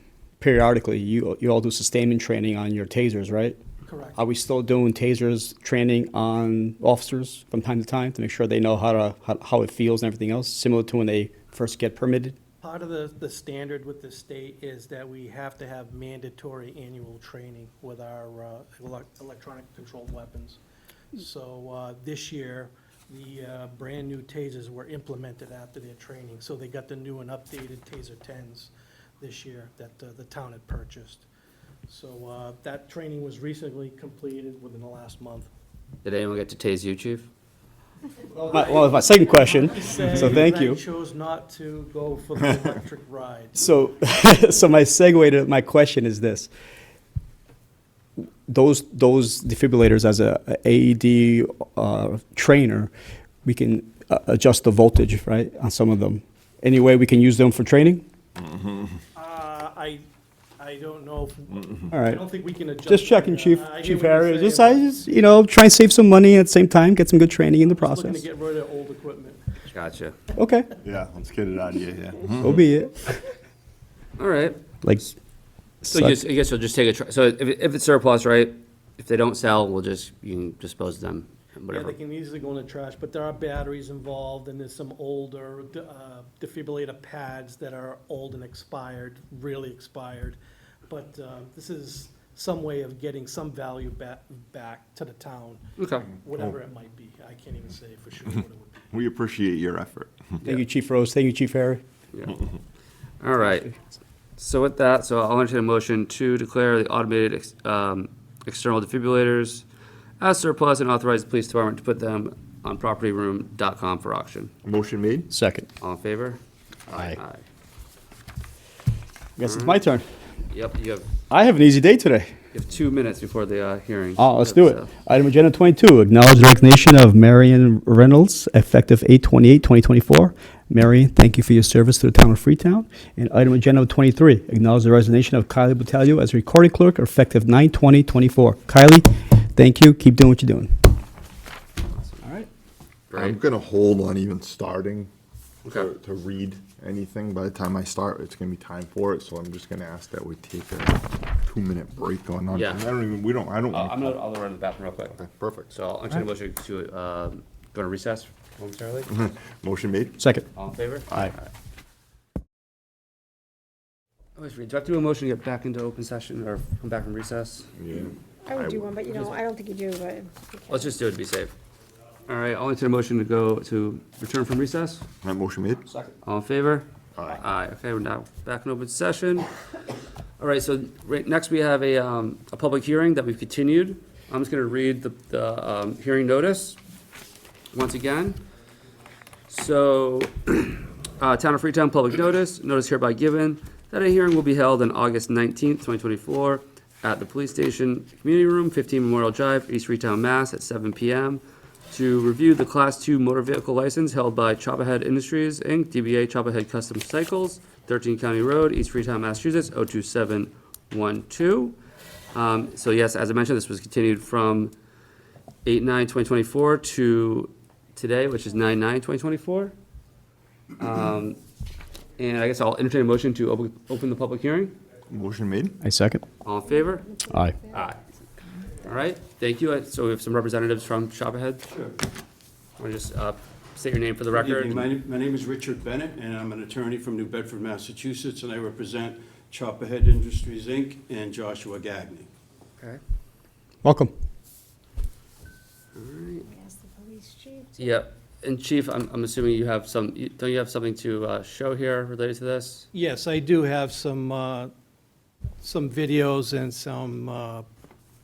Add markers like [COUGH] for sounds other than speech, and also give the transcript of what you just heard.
periodically, you, you all do sustainment training on your tasers, right? Correct. Are we still doing tasers training on officers from time to time to make sure they know how to, how, how it feels and everything else, similar to when they first get permitted? Part of the, the standard with the state is that we have to have mandatory annual training with our uh, elec- electronic controlled weapons. So uh, this year, the uh, brand-new tasers were implemented after their training. So they got the new and updated Taser 10s this year that uh, the town had purchased. So uh, that training was recently completed within the last month. Did anyone get to tase you, chief? My- Well, my second [LAUGHS] question, so thank I you. chose not to go for the electric ride. So, [LAUGHS] so my segue to my question is this: those those defibrillators, as a, a AED uh, trainer, we can uh, adjust the voltage, right, on some of them. Any way we can use them for training? Uh, I, I don't know, if- All Mm-hmm. I right. don't think we can adjust. Just checking, that. Chief, I hear Chief what you're Harry. Just, I saying. just, you know, try and save some money at the same time, get some good training in the Just Looking to process. get rid of old equipment. Gotcha. Okay, Yeah, let's get it out of you, Hmm? yeah. so be it. All right. [LAUGHS] Like, So suck- you just, I guess you'll just take a, tr- so if, it- if it's surplus, right? If they don't sell, we'll just, you can dispose of them, and Yeah, they whatever. can easily go in the trash, but there are batteries involved, and there's some older uh, defibrillator pads that are old and expired, really expired. But uh, this is some way of getting some value ba- back to the town, Okay. whatever it might be. I can't even say for sure what it would be. We appreciate your effort. Hmm. thank you, Chief Rose. Thank you, Chief Harry. Yeah. [LAUGHS] All right. So with that, so I'll entertain a motion to declare the automated, ex- um, external defibrillators as surplus and authorize the police department to put them on propertyroom.com for auction. Motion made? Second. All in favor? Aye. Aye. Guess it's my turn. Yep, you have, I have an easy day today. you have two minutes before the, uh, hearing. Oh, let's do it. So- Item agenda twenty-two, acknowledge resignation of Marion Reynolds, effective 8 2024 Marion, thank you for your service to the town of Freetown. And item agenda twenty-three, acknowledge the resignation of Kylie Battaglio as recording clerk, effective 9 24 Kylie, thank you, keep doing what you're doing. All right. I'm Great. gonna hold on even starting to, Okay. to read anything. By the time I start, it's gonna be time for it, so I'm just gonna ask that we take a two-minute break on, on, Yeah. I don't even, we don't, I don't. Uh, wanna- I'm gonna, I'll run to the bathroom real quick. Okay, Perfect. So I'll entertain a motion to, um, go to recess momentarily. Motion made? Second. All in favor? Aye. I always forget, do I have to do a motion to get back into open session or come back from recess? Yeah. I would do one, but you know, I don't think you do, but. Let's just do it to be safe. All right, I'll entertain a motion to go, to return from recess. That motion made? All in favor? Aye. Aye, okay, we're now back in open session. All right, so right, next we have a, um, a public hearing that we've continued. I'm just gonna read the, the, um, hearing notice once again. So, uh, Town of Freetown Public Notice, notice hereby given that a hearing will be held on August nineteenth, twenty twenty-four at the Police Station Community Room, fifteen Memorial Drive, East Freetown, Mass, at seven PM to review the Class Two motor vehicle license held by Chopperhead Industries, Inc., DBA Chopperhead Custom Cycles, thirteen County Road, East Freetown, Massachusetts, oh two seven one two. Um, so yes, as I mentioned, this was continued from eight nine twenty twenty-four to today, which is nine nine twenty twenty-four. Um, and I guess I'll entertain a motion to open, open the public hearing. Motion made? I second. All in favor? Aye. Aye. All right, thank you. Uh, So we have some representatives from Shop Ahead. Sure. Want to just, uh, state your name for the Good record? evening. My name- My name is Richard Bennett, and I'm an attorney from New Bedford, Massachusetts, and I represent Chopperhead Industries, Inc., and Joshua Gagnon. Okay. Welcome. Ask the police chief. Yep, and Chief, I'm, I'm assuming you have some, you- don't you have something to, uh, show here related to this? Yes, I do have some, uh, some videos and some uh,